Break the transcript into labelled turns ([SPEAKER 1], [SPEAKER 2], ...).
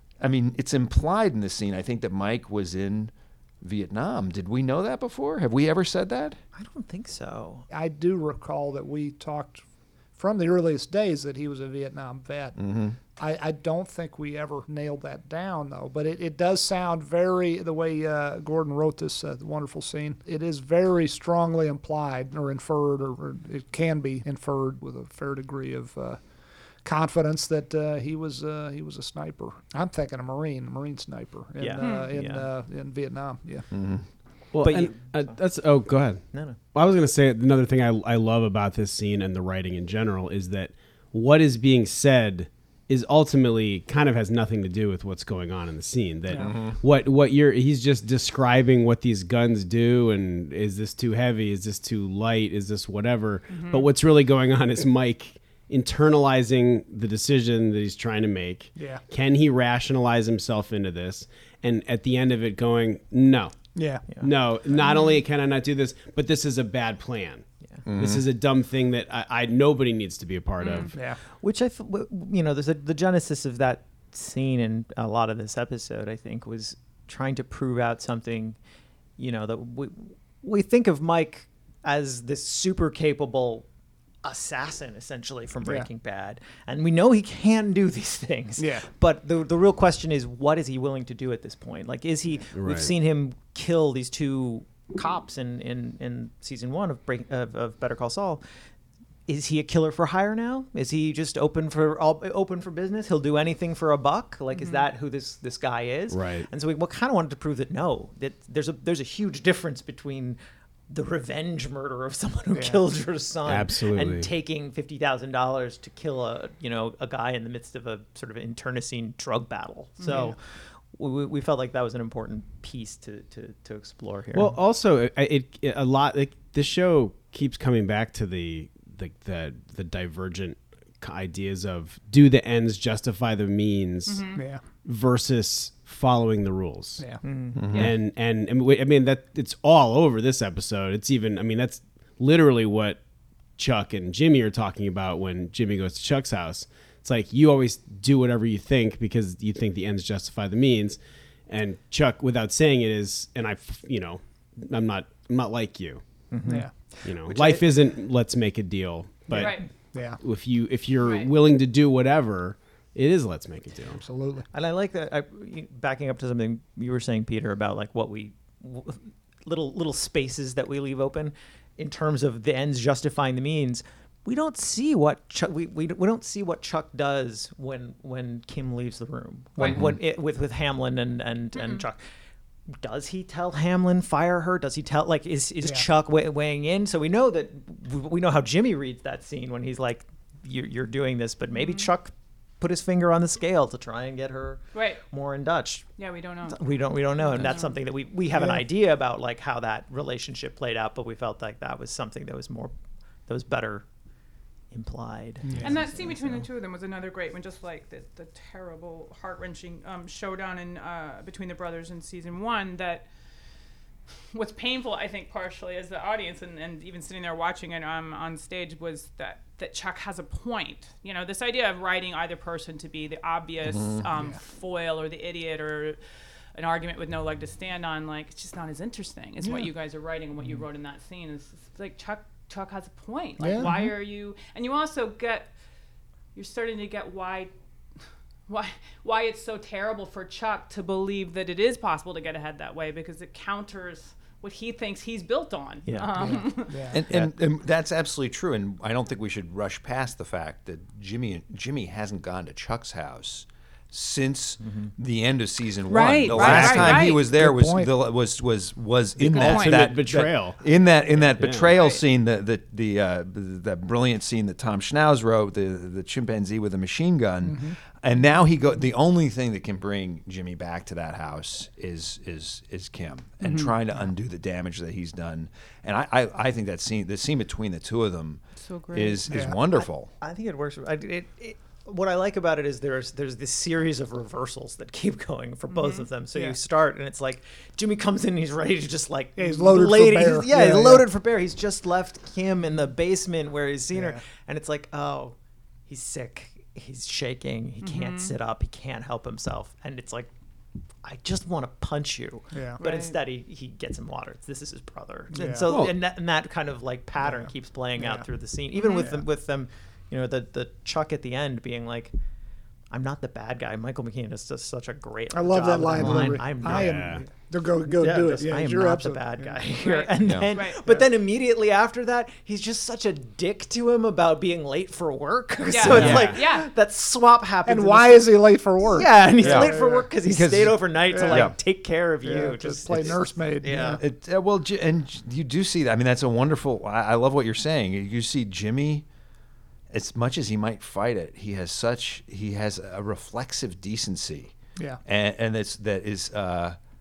[SPEAKER 1] I mean, it's implied in this scene. I think that Mike was in Vietnam. Did we know that before? Have we ever said that?
[SPEAKER 2] I don't think so.
[SPEAKER 3] I do recall that we talked from the earliest days that he was a Vietnam vet.
[SPEAKER 2] Mm-hmm.
[SPEAKER 3] I, I don't think we ever nailed that down though, but it, it does sound very the way uh, Gordon wrote this uh, wonderful scene. It is very strongly implied or inferred, or, or it can be inferred with a fair degree of. Uh, confidence that uh, he was uh, he was a sniper. I'm thinking a marine, a marine sniper in
[SPEAKER 2] Yeah. Hmm.
[SPEAKER 3] uh, in
[SPEAKER 2] Yeah. Mm-hmm.
[SPEAKER 3] uh, in Vietnam. Yeah.
[SPEAKER 4] Well,
[SPEAKER 2] But
[SPEAKER 4] and,
[SPEAKER 2] you-
[SPEAKER 4] uh, that's oh, go ahead.
[SPEAKER 2] No, no.
[SPEAKER 4] Well, I was going to say another thing I, I love about this scene and the writing in general is that what is being said is ultimately kind of has nothing to do with what's going on in the scene. That
[SPEAKER 3] Mm-hmm.
[SPEAKER 4] what what you're he's just describing what these guns do and
[SPEAKER 3] Mm-hmm.
[SPEAKER 4] is this too heavy? Is this too light? Is this whatever? But what's really going on is Mike internalizing the decision that he's trying to make.
[SPEAKER 3] Yeah.
[SPEAKER 4] Can he rationalize himself into this? And at the end of it, going, no,
[SPEAKER 3] Yeah.
[SPEAKER 4] no, not only can I not do this, but this is a bad plan. This is a dumb thing that I, I nobody needs to be a part of.
[SPEAKER 3] Mm-hmm. Yeah.
[SPEAKER 2] which I, f- w- you know, there's a, the genesis of that scene and a lot of this episode, I think, was trying to prove out something, you know, that we we think of Mike as this super capable assassin, essentially from Breaking Bad, and we know he can do these things.
[SPEAKER 3] Yeah.
[SPEAKER 2] But the the real question is, what is he willing to do at this point? Like, is he?
[SPEAKER 4] Right.
[SPEAKER 2] We've seen him kill these two cops in in, in season one of Break of, of Better Call Saul. Is he a killer for hire now? Is he just open for all open for business? He'll do anything for a buck. Like, is that who this this guy is?
[SPEAKER 4] Right.
[SPEAKER 2] And so we kind of wanted to prove that no, that there's a there's a huge difference between the revenge murder of someone who kills your son
[SPEAKER 4] Absolutely.
[SPEAKER 2] and taking fifty thousand dollars to kill a you know a guy in the midst of a sort of internecine drug battle. So we- we, we felt like that was an important piece to to, to explore here.
[SPEAKER 4] Well, also it, it a lot. Like, this show keeps coming back to the the the, the divergent ideas of do the ends justify the means
[SPEAKER 3] Yeah.
[SPEAKER 4] versus following the rules.
[SPEAKER 3] Mm-hmm. Yeah.
[SPEAKER 4] And, and and we- I mean that it's all over this episode. It's even I mean that's literally what Chuck and Jimmy are talking about when Jimmy goes to Chuck's house. It's like you always do whatever you think because you think the ends justify the means. And Chuck, without saying it, is and I, f- you know, I'm not I'm not like you.
[SPEAKER 3] Yeah.
[SPEAKER 4] You know, life isn't let's make a deal, but
[SPEAKER 5] Right.
[SPEAKER 3] Yeah.
[SPEAKER 4] if you if you're
[SPEAKER 5] Right.
[SPEAKER 4] willing to do whatever, it is let's make a deal.
[SPEAKER 3] Absolutely.
[SPEAKER 2] And I like that. I, you- backing up to something you were saying, Peter, about like what we w- little little spaces that we leave open in terms of the ends justifying the means. We don't see what Chuck, we, we, we don't see what Chuck does when when Kim leaves the room when, when it, with with Hamlin and and, and Chuck. Does he tell Hamlin fire her? Does he tell like is is Chuck wei- weighing in? So we know that we- we know how Jimmy reads that scene when he's like, "You're, you're doing this," but maybe Chuck put his finger on the scale to try and get her
[SPEAKER 5] Right.
[SPEAKER 2] more in Dutch.
[SPEAKER 5] Yeah, we don't know.
[SPEAKER 2] We don't we don't know, and that's something that we we have an idea about like how that relationship played out, but we felt like that was something that was more that was better implied.
[SPEAKER 5] And that scene between the two of them was another great one, just like the, the terrible, heart wrenching um, showdown in uh, between the brothers in season one. That what's painful, I think, partially as the audience and, and even sitting there watching it um, on stage was that that Chuck has a point. You know, this idea of writing either person to be the obvious um, foil or the idiot or an argument with no leg to stand on, like it's just not as interesting as what you guys are writing and what you wrote in that scene. Is it's like Chuck Chuck has a point. Like,
[SPEAKER 3] Yeah.
[SPEAKER 5] why are you? And you also get you're starting to get why why why it's so terrible for Chuck to believe that it is possible to get ahead that way because it counters what he thinks he's built on.
[SPEAKER 2] Yeah.
[SPEAKER 5] Um,
[SPEAKER 1] And, and, and that's absolutely true. And I don't think we should rush past the fact that Jimmy Jimmy hasn't gone to Chuck's house since the end of season one.
[SPEAKER 5] Right,
[SPEAKER 1] the
[SPEAKER 5] right,
[SPEAKER 1] last
[SPEAKER 5] right,
[SPEAKER 1] time he
[SPEAKER 5] right.
[SPEAKER 1] was there
[SPEAKER 3] Good
[SPEAKER 1] was
[SPEAKER 3] point.
[SPEAKER 1] the, was was was in
[SPEAKER 4] The
[SPEAKER 1] that,
[SPEAKER 4] ultimate
[SPEAKER 1] that
[SPEAKER 4] betrayal.
[SPEAKER 1] that- in that in that betrayal scene, the the the uh, that brilliant scene that Tom Schnauz wrote, the the chimpanzee with a machine gun.
[SPEAKER 5] Mm-hmm.
[SPEAKER 1] And now he go. The only thing that can bring Jimmy back to that house is is is Kim and
[SPEAKER 5] Mm-hmm.
[SPEAKER 1] trying to undo the damage that he's done. And I, I, I think that scene, the scene between the two of them,
[SPEAKER 5] So great.
[SPEAKER 1] is is wonderful.
[SPEAKER 2] I think it works. I, it, it, what I like about it is there's there's this series of reversals that keep going for both of them. So
[SPEAKER 3] Mm-hmm. Yeah.
[SPEAKER 2] you start and it's like Jimmy comes in and he's ready to just like
[SPEAKER 3] Yeah, he's loaded for
[SPEAKER 2] lady-
[SPEAKER 3] bear.
[SPEAKER 2] he's- yeah, he's
[SPEAKER 3] Yeah, yeah.
[SPEAKER 2] loaded for bear. He's just left Kim in the basement where he's seen
[SPEAKER 3] Yeah.
[SPEAKER 2] her, and it's like oh, he's sick. He's shaking. He
[SPEAKER 3] Mm-hmm.
[SPEAKER 2] can't sit up. He can't help himself. And it's like, I just want to punch you.
[SPEAKER 3] Yeah.
[SPEAKER 2] But instead, he, he gets him water. This is his brother.
[SPEAKER 3] Yeah.
[SPEAKER 2] And so,
[SPEAKER 1] Well-
[SPEAKER 2] and, that, and that kind of like pattern keeps playing
[SPEAKER 3] Yeah.
[SPEAKER 2] out through the scene. Even with them, with them, you know, the the Chuck at the end being like, "I'm not the bad guy." Michael McKean does just such a great.
[SPEAKER 3] I love
[SPEAKER 2] job
[SPEAKER 3] that
[SPEAKER 2] with
[SPEAKER 3] line. delivery.
[SPEAKER 2] I'm not.
[SPEAKER 3] I am. They're go go
[SPEAKER 2] yeah,
[SPEAKER 3] do it.
[SPEAKER 2] just,
[SPEAKER 3] Yeah,
[SPEAKER 2] I am
[SPEAKER 3] you're
[SPEAKER 2] not the
[SPEAKER 3] absolutely-
[SPEAKER 2] bad guy
[SPEAKER 3] Yeah.
[SPEAKER 2] here.
[SPEAKER 5] Right.
[SPEAKER 2] And
[SPEAKER 1] Yeah.
[SPEAKER 2] then,
[SPEAKER 5] Right.
[SPEAKER 2] but then immediately after that, he's just such a dick to him about being late for work.
[SPEAKER 5] Yeah.
[SPEAKER 2] so it's
[SPEAKER 5] Yeah.
[SPEAKER 2] like
[SPEAKER 5] Yeah.
[SPEAKER 2] that swap happens.
[SPEAKER 3] And
[SPEAKER 2] in
[SPEAKER 3] why
[SPEAKER 2] the-
[SPEAKER 3] is he late for work?
[SPEAKER 2] yeah, and he's
[SPEAKER 1] Yeah.
[SPEAKER 2] late for work because he
[SPEAKER 1] 'Cause-
[SPEAKER 2] stayed overnight to like
[SPEAKER 1] Yeah.
[SPEAKER 2] take care of you.
[SPEAKER 3] Yeah, just, play
[SPEAKER 2] it's-
[SPEAKER 3] nursemaid.
[SPEAKER 2] yeah.
[SPEAKER 1] It, uh, well, Ji- and J- you do see that. I mean, that's a wonderful. I, I love what you're saying. You- You see Jimmy, as much as he might fight it, he has such he has a reflexive decency.
[SPEAKER 3] Yeah.
[SPEAKER 1] and, and that's that is uh,